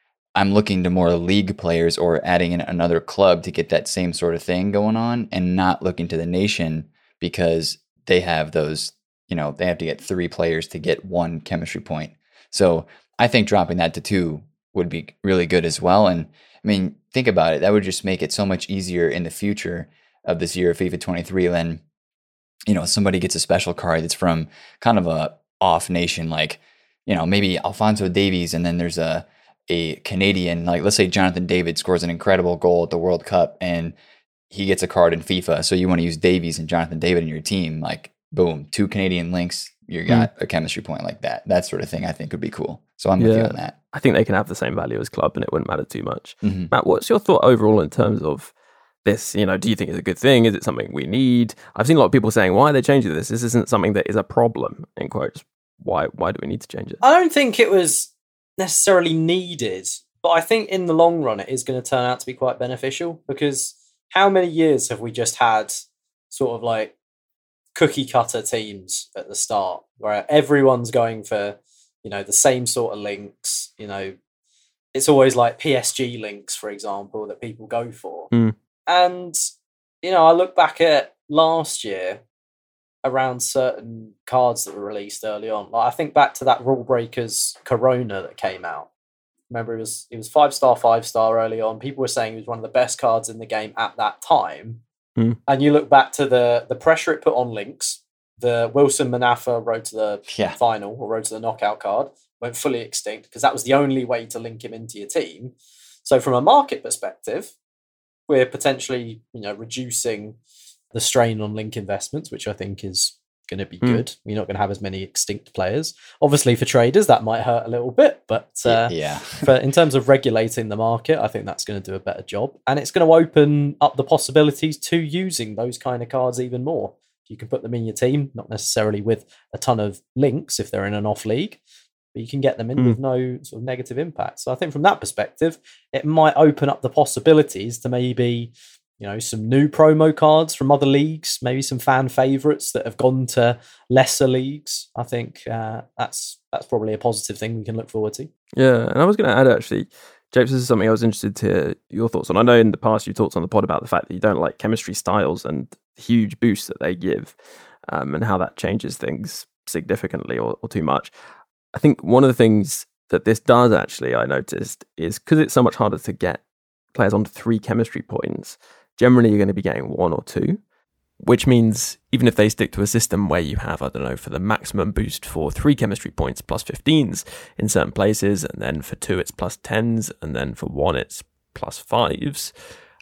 I'm looking to more league players or adding in another club to get that same sort of thing going on and not looking to the nation because they have those, you know, they have to get three players to get one chemistry point. So I think dropping that to two would be really good as well. And mean, think about it. That would just make it so much easier in the future of this year of FIFA 23 when, you know, somebody gets a special card that's from kind of a off nation, like, you know, maybe Alphonso Davies, and then there's a a Canadian, like let's say Jonathan David scores an incredible goal at the World Cup and he gets a card in FIFA. So you want to use Davies and Jonathan David in your team, like boom, two Canadian links, you got a chemistry point like that. That sort of thing I think would be cool. So I'm with you on that. I think they can have the same value as club and it wouldn't matter too much. Mhm. Matt, what's your thought overall in terms of this? You know, do you think it's a good thing? Is it something we need? I've seen a lot of people saying, why are they changing this? This isn't something that is a problem, in quotes. Why, why do we need to change it? I don't think it was necessarily needed, but I think in the long run it is going to turn out to be quite beneficial because how many years have we just had sort of like cookie cutter teams at the start where everyone's going for, you know, the same sort of links, you know, it's always like PSG links, for example, that people go for. Mm. And, you know, I look back at last year around certain cards that were released early on. Like I think back to that Rule Breakers Corona that came out. Remember, it was it was five star, five star early on. People were saying it was one of the best cards in the game at that time. Hmm. And you look back to the the pressure it put on links. The Wilson Manafa road to the Yeah. final or road to the knockout card went fully extinct because that was the only way to link him into your team. So from a market perspective, we're potentially you know reducing the strain on link investments, which I think is going to be Mm. good. You're not going to have as many extinct players. Obviously, for traders, that might hurt a little bit, but uh, yeah. but in terms of regulating the market, I think that's going to do a better job, and it's going to open up the possibilities to using those kind of cards even more. You can put them in your team, not necessarily with a ton of links if they're in an off league, but you can get them in Mm. with no sort of negative impact. So I think from that perspective, it might open up the possibilities to maybe you know some new promo cards from other leagues, maybe some fan favorites that have gone to lesser leagues. I think uh, that's that's probably a positive thing we can look forward to. Yeah, and I was going to add actually, Japes, this is something I was interested to hear your thoughts on. I know in the past you talked on the pod about the fact that you don't like chemistry styles and huge boosts that they give, um, and how that changes things significantly or, or too much. I think one of the things that this does actually, I noticed, is because it's so much harder to get players onto three chemistry points. Generally, you're going to be getting one or two which means even if they stick to a system where you have, I don't know, for the maximum boost for three chemistry points, plus 15s in certain places, and then for two, it's plus 10s, and then for one, it's plus fives,